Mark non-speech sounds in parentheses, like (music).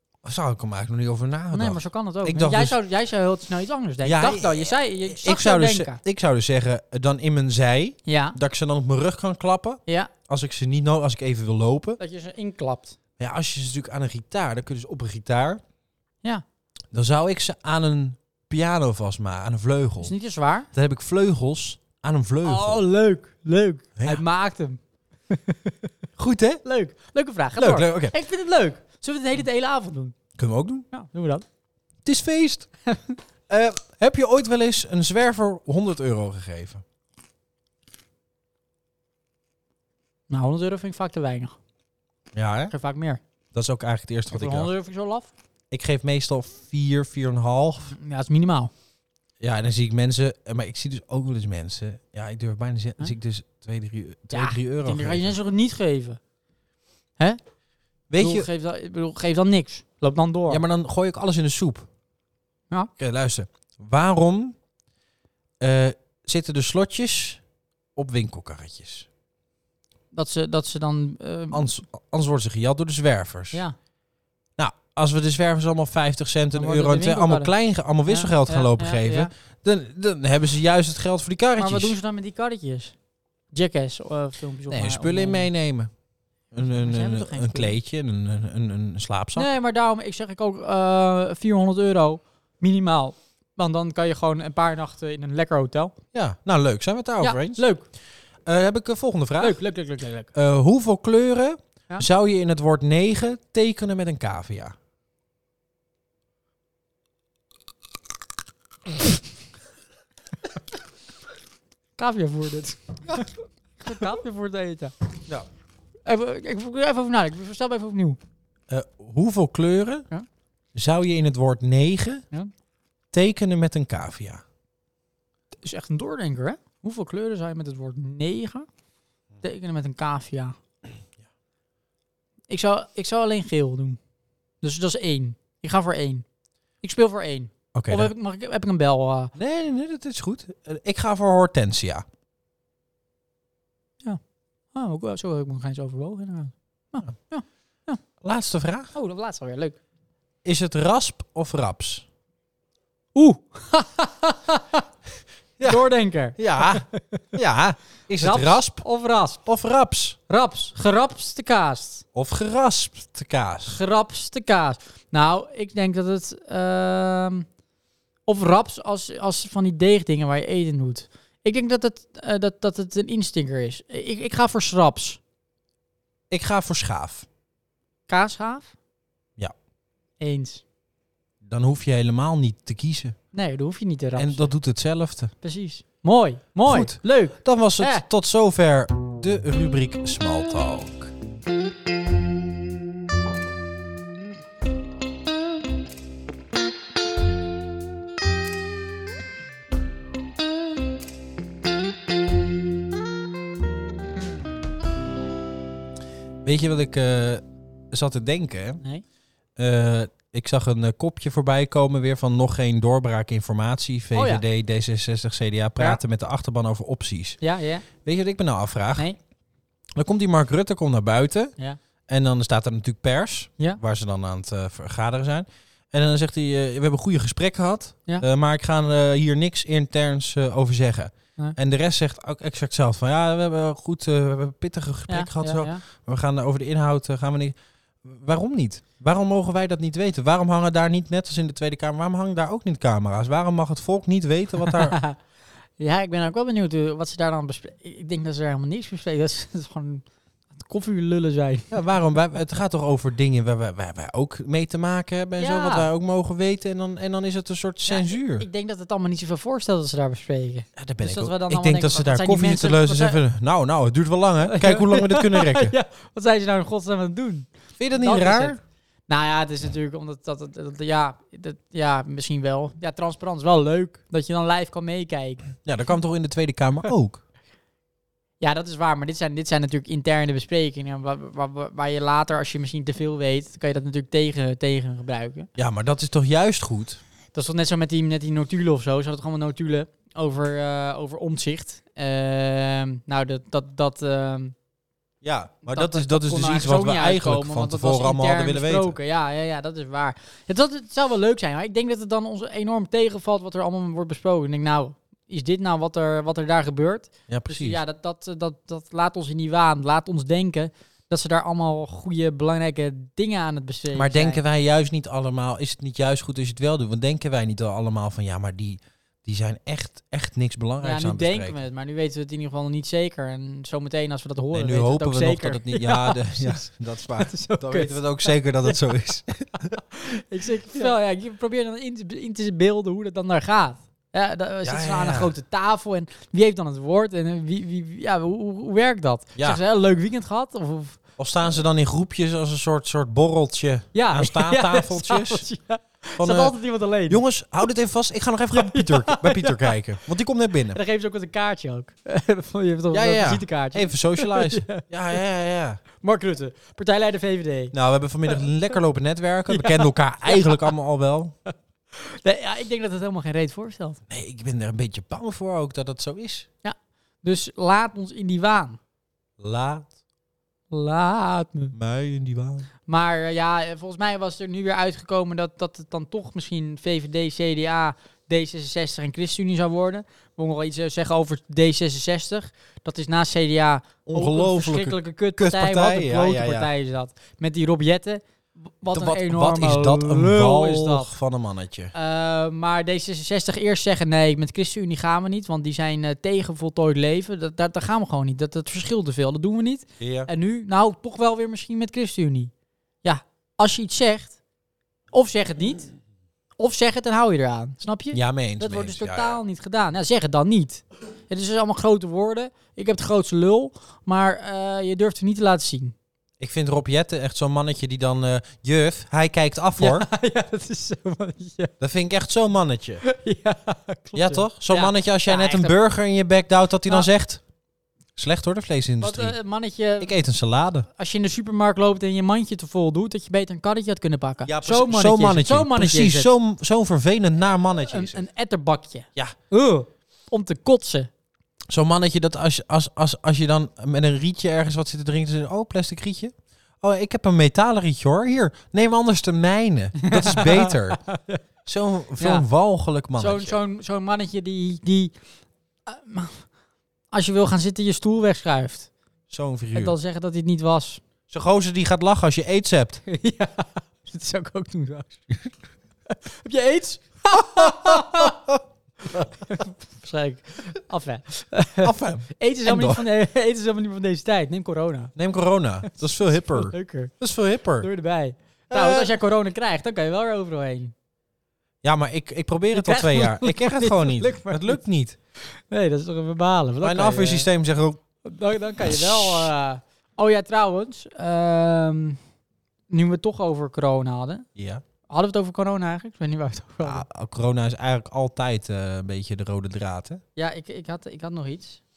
Zou ik hem eigenlijk nog niet over nagedacht. Nee, maar zo kan het ook. Oh, Ik Want dacht jij, dus- zou, jij zou heel snel iets anders denken. Ja, ik dacht al, je ik- zei, je zag ik, zou dus, denken. ik zou dus zeggen, eh, dan in mijn zij, Ja, dat ik ze dan op mijn rug kan klappen. ja, Als ik ze niet nodig, als ik even wil lopen. dat je ze inklapt. Ja, als je ze natuurlijk aan een gitaar, dan kun je ze op een gitaar. Ja. Dan zou ik ze aan een piano vastmaken, aan een vleugel. Is niet te zwaar. Dan heb ik vleugels aan een vleugel. Oh, leuk, leuk. Ja. Hij maakt hem. Goed hè? Leuk. Leuke vraag. Ga Leuk, door. leuk. Oké, Ik vind het leuk. Zullen we het hele, de hele avond doen? kunnen we ook doen. Ja, doen we dat. Het is (laughs) feest. Eh, heb je ooit wel eens een zwerver 100 euro gegeven? Nou, 100 euro vind ik vaak te weinig. Ja hè? Ik geef vaak meer. Dat is ook eigenlijk het eerste Voor wat ik 100 dacht. euro vind ik zo laf. Ik geef meestal 4, 4,5. Ja, dat is minimaal. Ja, en dan zie ik mensen, eh, maar ik zie dus ook wel eens mensen. Ja, ik durf bijna te zeggen, dan Huh? zie ik dus 2, 3, Ja, Ik euro denk, dat ga je net geven. zo goed niet geven. Weet bedoel, je, geef dan, ik bedoel, geef dan niks. Loop dan door. Ja, maar dan gooi ik alles in de soep. Ja. Oké, luister. Waarom eh, zitten de slotjes op winkelkarretjes? Dat, ze, dat ze dan... eh, Anders, anders worden ze gejat door de zwervers. ja. Nou, als we de zwervers allemaal 50 cent, een Dan worden euro, en de twee- allemaal, winkelkarren- klein, ge- allemaal wisselgeld Ja, gaan ja, lopen ja, geven, ja. Dan, dan hebben ze juist het geld voor die karretjes. Maar wat doen ze dan met die karretjes? Jackass eh, filmpjes op. Nee, maar- hun spullen in om- meenemen. Een, een, hebben een, toch geen een spullen? kleedje, en een, een, een, een slaapzak. Nee, maar daarom ik zeg ik ook eh 400 euro minimaal. Want dan kan je gewoon een paar nachten in een lekker hotel. Ja, nou leuk, zijn we het daarover ja, eens? leuk, Eh, heb ik een volgende vraag. leuk, leuk, leuk, leuk, leuk, leuk. Eh, hoeveel kleuren Ja. zou je in het woord 9 tekenen met een cavia? Kaviavoer (laughs) dit. Kaviavoer te eten. Ja. Even, ik ik moet er even over nadenken. Ik Verstel me even opnieuw. Eh, hoeveel kleuren Ja. zou je in het woord 9 Ja. tekenen met een cavia? Het is echt een doordenker, hè? Hoeveel kleuren zou je met het woord 9 tekenen met een cavia? Ik, zou, ik zou alleen geel doen. Dus dat is één. Ik ga voor één. Ik speel voor één. Oké. of dan- heb ik, mag ik, heb ik een bel? eh, nee, nee, nee, dat is goed. Eh, ik ga voor hortensia. Oh, ook wel, zo heb ik nog eens overwogen inderdaad. Ah, ja. Ja, Laatste vraag. Oh, dat laatste alweer. Leuk. Is het rasp of raps? Oeh. Ja. Doordenker. Ja. ja. Is het rasp of rasp? of raps? Raps. Gerapste kaas. Of geraspte kaas? Gerapste kaas. Nou, ik denk dat het... ehm, of raps als, als van die deegdingen waar je eten doet. Ik denk dat het, eh, dat, dat het een instinker is. Ik, ik ga voor schraps. Ik ga voor schaaf. Kaashaaf? Ja. Eens. Dan hoef je helemaal niet te kiezen. Nee, dat hoef je niet te raps. En dat doet hetzelfde. Precies. Mooi. Mooi. Goed. Leuk. Dan was het Eh. tot zover de rubriek Smalltalk. Weet je wat ik eh, zat te denken? Nee. Eh, ik zag een eh, kopje voorbij komen weer van nog geen doorbraakinformatie. Oh ja. VVD, D66, CDA praten met de achterban over opties. Ja, ja. Weet je wat ik me nou afvraag? Nee. Dan komt die Mark Rutte komt naar buiten. Ja. En dan staat er natuurlijk pers, Ja. waar ze dan aan het eh, vergaderen zijn. En dan zegt hij, eh, we hebben goede gesprekken gehad, Ja. eh, maar ik ga eh, hier niks interns eh, over zeggen. Nee. En de rest zegt ook exact hetzelfde. Van, ja, we hebben goed, eh, we hebben pittige gesprekken ja, gehad. ja, zo. ja. We gaan over de inhoud, eh, gaan we niet... Waarom niet? Waarom mogen wij dat niet weten? Waarom hangen daar niet, net als in de Tweede Kamer, waarom hangen daar ook niet camera's? Waarom mag het volk niet weten wat daar... ja, ik ben ook wel benieuwd eh, wat ze daar dan bespreken. Ik denk dat ze daar helemaal niks bespreken. (laughs) Dat ze dat ze gewoon aan het koffielullen zijn. Ja, waarom? Wij, het gaat toch over dingen waar wij, waar wij ook mee te maken hebben en zo, Ja. wat wij ook mogen weten. En dan, en dan is het een soort censuur. Ik denk dat het allemaal niet zoveel voorstelt dat ze daar bespreken. Ja, daar ben dus ik, dat ook- we dan ik allemaal denk dat denken, ze wat daar zijn die koffie zitten mensen- lezen en wat zeggen, nou, nou, het duurt wel (laughs) lang hè. Kijk hoe lang we dit kunnen rekken. ja, wat zijn ze nou in godsnaam aan het doen? Vind je dat niet Dat is het. raar? Nou ja, het is natuurlijk omdat dat, dat, dat- ja, dat, ja, misschien wel. Ja, transparant is wel leuk. Dat je dan live kan meekijken. Ja, dat kan toch in de Tweede Kamer ook? Ja, dat is waar. Maar dit zijn, dit zijn natuurlijk interne besprekingen. Waar, waar- waar, waar je later, als je misschien te veel weet, kan je dat natuurlijk tegen, tegen gebruiken. Ja, maar dat is toch juist goed? Dat is toch net zo met die, met die notulen of zo. Ze hadden toch allemaal notulen over, eh, over omzicht. nou, dat... dat, dat ehm, Ja, maar dat, Dat- is, dat is kon dus er iets wat ook we niet eigenlijk uitkomen, van want dat was tevoren allemaal hadden willen intern weten. besproken. Ja, ja, ja, dat is waar. Ja, dat, het zou wel leuk zijn, maar ik denk dat het dan ons enorm tegenvalt wat er allemaal wordt besproken. Ik denk, nou, is dit nou wat er, wat er daar gebeurt? Ja, Dus precies. ja, dat, dat, dat, dat laat ons in die waan. Laat ons denken dat ze daar allemaal goede, belangrijke dingen aan het bespreken Maar zijn. denken wij juist niet allemaal, is het niet juist goed als je het wel doet? Want denken wij niet allemaal van, ja, maar die, die zijn echt, echt niks belangrijks Ja, aan het nu bespreken? denken we het, maar nu weten we het in ieder geval nog niet zeker. En zometeen als we dat horen, En nu weten hopen het we nog ook zeker. dat het (laughs) niet... Ja, de- ja, dat is waar. is Dan weten we het ook zeker dat (laughs) het zo is. Ik, zeg, wel, ja, ik probeer dan in te, in te beelden hoe dat dan daar gaat. Ja, daar zitten ze ja, aan ja. een grote tafel en wie heeft dan het woord en eh, wie, wie, wie- ja, hoe, hoe- hoe werkt dat? Ja. Zeggen ze, een leuk weekend gehad? Of, of- Of staan ze dan in groepjes als een soort, soort borreltje (laughs) ja, aan tafeltjes. staattafeltjes? Ja, er Nou, Van, staat eh, altijd iemand alleen. jongens, hou dit even vast. Ik ga nog even bij Pieter, (laughs) bij Pieter kijken. Want die komt net binnen. En dan geven ze ook wat een kaartje (laughs) ook. je hebt toch Ja, een ja, ja. visitekaartje. Even (laughs) socialize. Ja, ja, ja, ja. Mark Rutte, partijleider VVD. Nou, we hebben (laughs) vanmiddag lekker lopen netwerken. We kennen elkaar eigenlijk allemaal al wel. Nee, ja, ik denk dat het helemaal geen reet voorstelt. Nee, ik ben er een beetje bang voor ook dat dat zo is. Dus laat ons in die waan. Laat Laat me. mij in die waan. Maar eh, ja, eh, volgens mij was er nu weer uitgekomen dat, dat het dan toch misschien VVD, CDA, D66 en ChristenUnie zou worden. We nog wel iets eh, zeggen over D66. Dat is na CDA ook een Ongelooflijk. verschrikkelijke kutpartij. Wat kutpartij, een ja, grote ja, ja. partij is dat. Met die Rob Jetten. W- Wat een Wat, enorme wat is dat een lul is bal dat. van een mannetje? Eh, maar D66 eerst zeggen nee, met ChristenUnie gaan we niet. Want die zijn eh, tegen voltooid leven. Dat, dat, dat gaan we gewoon niet. Dat, dat verschilt te veel. Dat doen we niet. Ja. En nu, nou, toch wel weer misschien met ChristenUnie. Ja, als je iets zegt, of zeg het niet, of zeg het en hou je eraan. Snap (laughs) je? Ja, mee eens. dat mee wordt dus eens. Ja, ja. totaal niet gedaan. Nou, zeg het dan niet. Het is dus allemaal grote woorden. Ik heb de grootste lul, maar eh, je durft het niet te laten zien. Ik vind Rob Jetten echt zo'n mannetje die dan... eh, juf, hij kijkt af hoor. (laughs) ja, dat is zo. Ja, Dat vind ik echt zo'n (laughs) mannetje. klopt. Ja, toch? Zo'n Ja. mannetje als jij Ja, net een echt een- burger in je bek duwt, dat hij dan Nou. zegt... Slecht hoor, de Wat vleesindustrie. eh, mannetje, ik eet een salade. als je in de supermarkt loopt en je mandje te vol doet, dat je beter een karretje had kunnen pakken. Ja, zo'n mannetje. is het. Zo'n mannetje Precies, is het. zo'n zo'n vervelend naar mannetje is een, het. een etterbakje. Ja. Ugh. om te kotsen. Zo'n mannetje dat als, als, als, als je dan met een rietje ergens wat zit te drinken... Dan, zeg je, oh, plastic rietje. Oh, ik heb een metalen rietje hoor. Hier, neem anders de mijne. Dat (laughs) is beter. Zo'n zo'n Ja. walgelijk mannetje. Zo'n zo'n zo'n mannetje die, die eh, als je wil gaan zitten, je stoel wegschuift. Zo'n En figuur. dan zeggen dat hij het niet (laughs) was. Zo'n gozer die gaat lachen als je aids (laughs) hebt. ja, dat zou ik ook doen. zo. (laughs) Heb je aids? Waarschijnlijk. Af, hè. Af hem. Aids is, helemaal niet van de, (laughs) aids is helemaal niet van deze tijd. Neem corona. Neem corona. Dat is veel hipper. Veel (laughs) Leuker. Dat is veel hipper. Doe erbij. nou, als jij corona krijgt, dan kan je wel er overal heen. Ja, maar ik, ik probeer het al krijgt twee het (laughs) jaar. Ik krijg het niet. gewoon Het niet. lukt maar het lukt niet. Nee, dat is toch een verbalen. want dan Mijn kan je- afweersysteem zegt ook... Dan, dan kan je wel. eh, Oh ja, trouwens. ehm, nu we het toch over corona hadden. Ja. Hadden we het over corona eigenlijk? Ik weet niet waar we het over hadden. Ah, corona is eigenlijk altijd eh, een beetje de rode draad, hè? Ja, ik, ik, had, ik had nog iets.